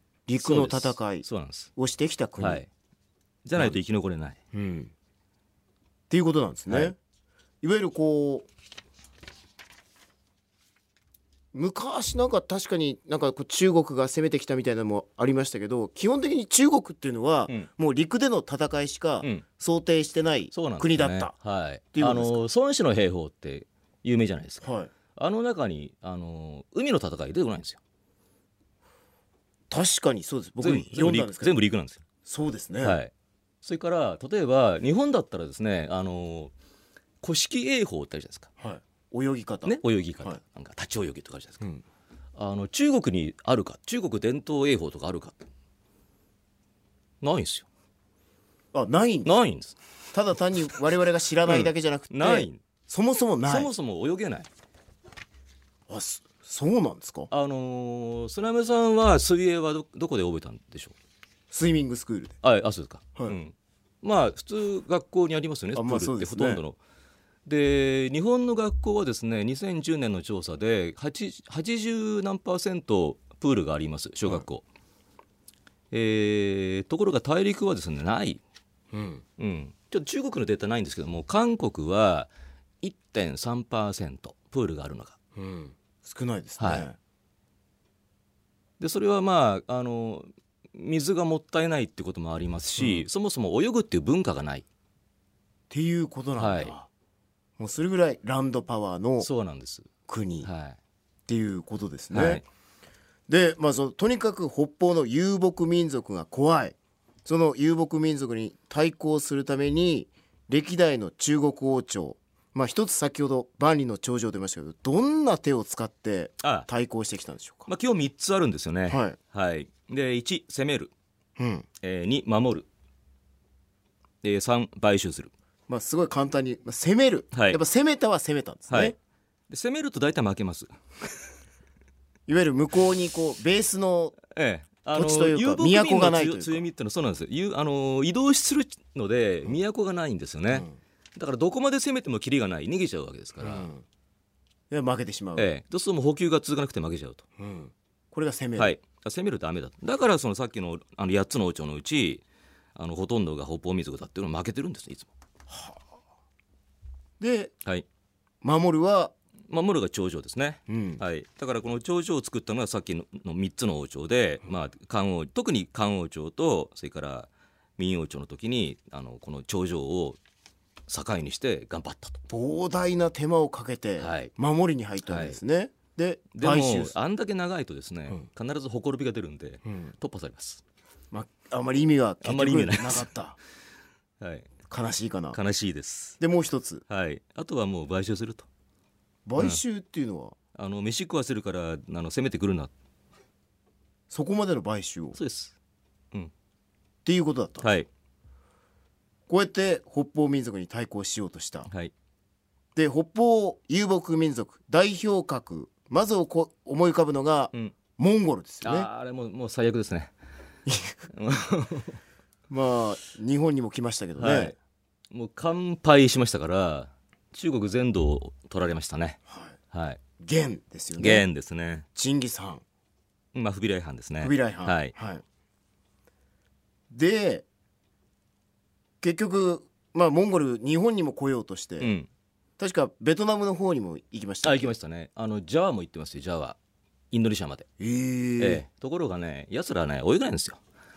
陸の戦いそうなんですをしてきた国、はい、じゃないと生き残れない、うんっていうことなんですね。はいい、わゆるこう昔なんか確かになんかこう中国が攻めてきたみたいなのもありましたけど基本的に中国っていうのは、うんもう陸での戦いしかうん想定してないそうなんです国ねだった。はいていうこあとですかの孫子の兵法って有名じゃないですかはいあの中にあの海の戦い出てこないんですよ確かにそうです僕全部読んだん全部リーですクけ全ど部リークなんですよそうですね、はい、それから例えば日本だったらですねあの古式泳法ってあるじゃないですか、はい、泳ぎ方、ね、泳ぎ方、はいなんか立ち泳ぎとかあるじゃないですうか、んあの中国にあるか中国伝統泳法とかあるかないんですよあないんだないんですただ単 に我々が知らないだけじゃなくて、ない、そもそもないそもそも泳げないあそそうなんですかあのー、砂目さんは水泳はどどこで覚えたんでしょうスイミングスクールでああそうですか、はいうん、まあ普通学校にありますよねあプまあールってそほうですねとんどの。で日本の学校はですね2010年の調査で80 80何パーセントプールがあります小学校、えーところが大陸はですねない、うんうん、ちょっと中国のデータないんですけども韓国は1.3%プールがあるのがうん少ないですね、はいでそれはまああの水がもったいないってこともありますし、そもそも泳ぐっていう文化がないっていうことなんだ、はいもうそれぐらいランドパワーのそうなんです、国っはていうことですいね、はい、で、まあ、そのとにかく北方の遊牧民族が怖いその遊牧民族に対抗するために歴代の中国王朝まあ一つ先ほど万里の長城出ましたけどどんな手を使ってあ対抗してきたんでしょうか、まあ、今日3つあるんですよね。はい、はいで1攻める、うんえー、2守る、えー、3買収する、まあ、すごい簡単にまあ攻める、はいやっぱ攻めたは攻めたんですね、はいい、で攻めると大体負けます。わゆる向こうにこうベースのええあ土地というか遊牧都がないという民かの強強みってのはそうなんですよゆあの移動するので都がないんですよね、だからどこまで攻めてもキリがない逃げちゃうわけですから、いや負けてしまう、ええ、そうするともう補給が続かなくて負けちゃうと、うんこれが攻める、はい、あ攻めるとダメだとだからそのさっきのあの8つの王朝のうちあのほとんどが北方民族だっていうのは負けてるんですいつも。ではい、守るは、守るが長城ですね、うんはい、だからこの長城を作ったのがさっきの3つの王朝で、まあ、漢王特に漢王朝とそれから明王朝の時にあのこの長城を境にして頑張ったと。膨大な手間をかけてはい守りに入ったんですね、ででも買収すあんだけ長いとですね、必ずほころびが出るんで、突破されます、まあ、あまり意味が結あんまり意局味なないか ったはい、悲しいかな悲しいです、でもう一つはい、あとはもう買収すると買収っていうのは、あの飯食わせるからあの攻めてくるなそこまでの買収をっそうですていうことだった、はいこうやって北方民族に対抗しようとしたはいで北方遊牧民族代表格まずおこ思い浮かぶのが、うんモンゴルですあよねーあれもうもう最悪ですねまあ日本にも来ましたけどね、はい、もう完敗しましたから中国全土を取られましたねはい元ですよね元ですねチンギス・ハンまあ不備来犯ですねフビライハンはいで結局まあモンゴル日本にも来ようとして、うん確かベトナムの方にも行きましたあ行きまししたねあのジャワも行ってますよジャワインドネシアまで、たえーええところがね奴らね泳げないんですよ